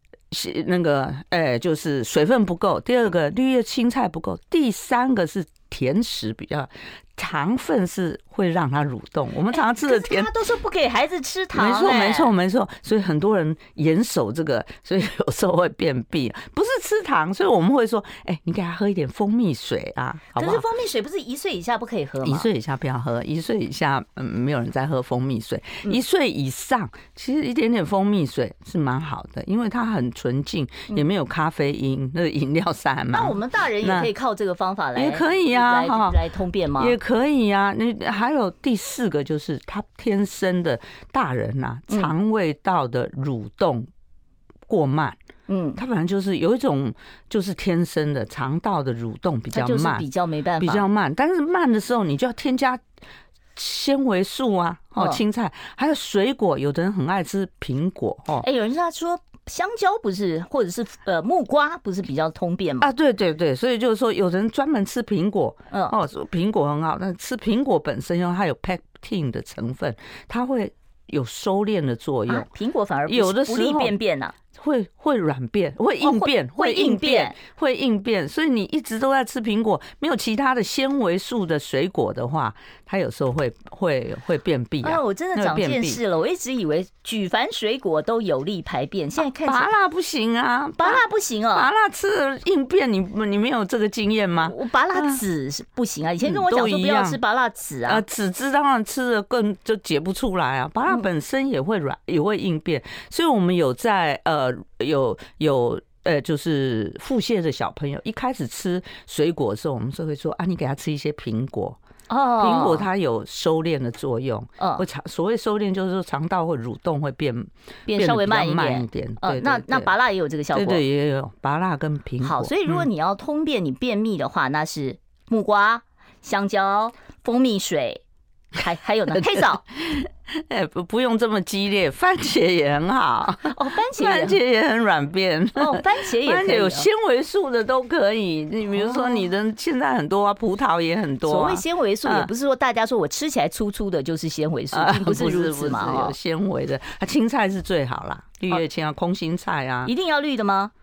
是那个，哎、就是水分不够；第二个，绿叶青菜不够；第三个是甜食比较糖分是会让它蠕动。我们常常吃的甜他都说不给孩子吃糖，没错，哎没错，。没错。所以很多人严守这个，所以有时候会便秘，不是吃糖。所以我们会说，哎、你给他喝一点蜂蜜水啊，好不可好是？蜂蜜水不是一岁以下不可以喝一吗？岁以下不要喝，一岁以下嗯没有人在喝蜂蜜水，嗯一岁以上其实一点点蜂蜜水是蛮好的，因为它很纯净，也没有咖啡因，那个饮料散嘛。嗯那我们大人也可以靠这个方法来，也可以啊来哈来通便吗？也可以呀、啊。那还有第四个就是他天生的大人呐、嗯肠胃道的蠕动过慢，嗯，他本来就是有一种就是天生的肠道的蠕动比他较就是慢比，较没办法，比较慢，但是慢的时候你就要添加纤维素啊，哦，嗯青菜还有水果，有的人很爱吃苹果哦。哎，有人他说香蕉不是，或者是呃木瓜不是比较通便吗？啊，对对对，所以就是说，有人专门吃苹果，嗯哦，说苹果很好，但是吃苹果本身，因为它有 pectin 的成分，它会有收敛的作用啊，，苹果反而不有的不时利候便啊便呐。会会软便，会应变，哦会应变，会应变。所以你一直都在吃苹果，没有其他的纤维素的水果的话，它有时候会会会便秘啊。啊，我真的那个长便见秘识了，我一直以为举凡水果都有利排便，现在看 起拔来蜡不行啊，拔蜡不行哦。拔蜡吃了应变，你你没有这个经验吗？我拔蜡籽是不行啊！以前跟我嗯都讲说不一要样吃拔蜡籽啊，啊，籽汁当然吃的更就解不出来啊，拔蜡本身也会软，也会应变，所以我们有在呃有有。呃，就是腹泻的小朋友，一开始吃水果的时候，我们是会说啊，你给他吃一些苹果，哦，啊苹果它有收敛的作用。嗯会肠所谓收敛，就是说肠道会蠕动会变变得稍微比较慢一慢点一点。呃对，那对那对拔蜡也有这个效对果。对也有拔蜡跟苹果。嗯好，所以如果你要通便，你便秘的话，那是木瓜、香蕉、蜂蜜水，还还有呢 黑枣哎、不不用这么激烈，番茄也很好，哦， 番番茄也茄也很软便。哦， 番茄也番可茄以有哦。纤维素的都可以，你比如说你的现在很多啊，葡萄也很多、啊。所谓纤维素，嗯啊也不是说大家说我吃起来粗粗的就是纤维素，并不是如此 嘛不是哦有纤维的，啊，青菜是最好啦，绿叶青啊，空心菜啊，一定要绿的吗？